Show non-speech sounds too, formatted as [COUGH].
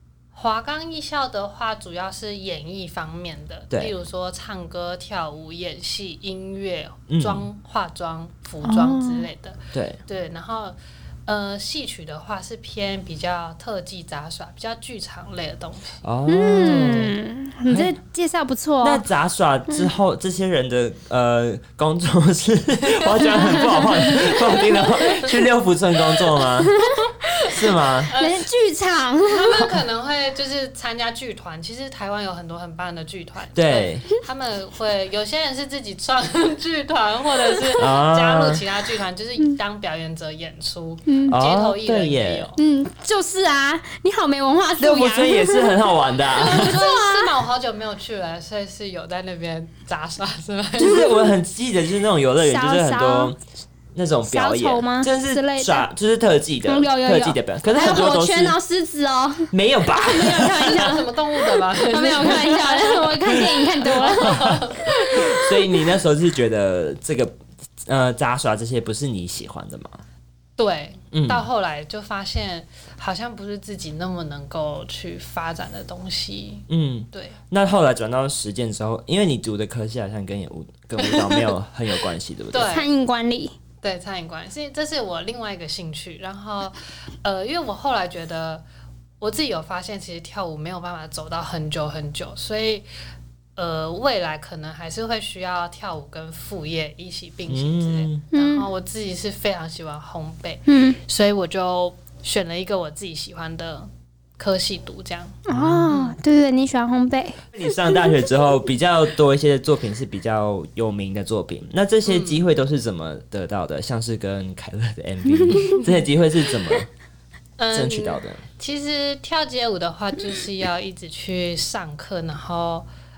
华冈艺校的话，主要是演艺方面的，对例如说唱歌、跳舞、演戏、音乐嗯、妆、化妆、服装之类的。对，对，然后呃，戏曲的话是偏比较特技杂耍、比较剧场类的东西。哦，嗯，你这介绍不错那哦。杂耍之后，这些人的呃工作是， [LAUGHS] 我好像很不好话不好听的话，去六福村工 [LAUGHS] 作吗？是吗？人家剧场， [LAUGHS] 他们可能会就是参加剧团，其实台湾有很多很棒的剧团。对，他们会有些人是自己创 [LAUGHS] 剧团，或者是啊加入其他剧团，就是当表演者演出，街头哦，艺对人也耶有。。嗯，就是啊，你好没文化素六福养。村也是 [LAUGHS] 很好玩的啊、是是吗？我好久没有去了，所以是有在那边杂耍是吗？就是我很记得，就是那种游乐园，小就是很多那种小丑表演，吗真之的类的是耍，就是特技的，嗯有有有特技的表演，可是还有很多火都是圈哦，狮子哦，没有吧？开玩笑讲什么动物的吧？我没有开玩笑，但是 [LAUGHS] 我看电影看多了。所以你那时候是觉得这个呃杂耍这些不是你喜欢的吗？对，嗯到后来就发现好像不是自己那么能够去发展的东西。嗯，对，那后来转到实践之后，因为你读的科系好像跟演舞跟舞蹈没有很有关系，对不对？对餐饮管理，对，餐饮管理是这是我另外一个兴趣。然后，呃，因为我后来觉得我自己有发现，其实跳舞没有办法走到很久很久，所以。呃，未来可能还是会需要跳舞跟副业一起并行之类的。嗯，然后我自己是非常喜欢烘焙，嗯，所以我就选了一个我自己喜欢的科系读，这样。哦，对对，你喜欢烘焙，你上大学之后比较多一些作品是比较有名的作品，那这些机会都是怎么得到的？像是跟凯乐的 MV 这些机会是怎么争取到的？其实跳街舞的话，就是要一直去上课，然后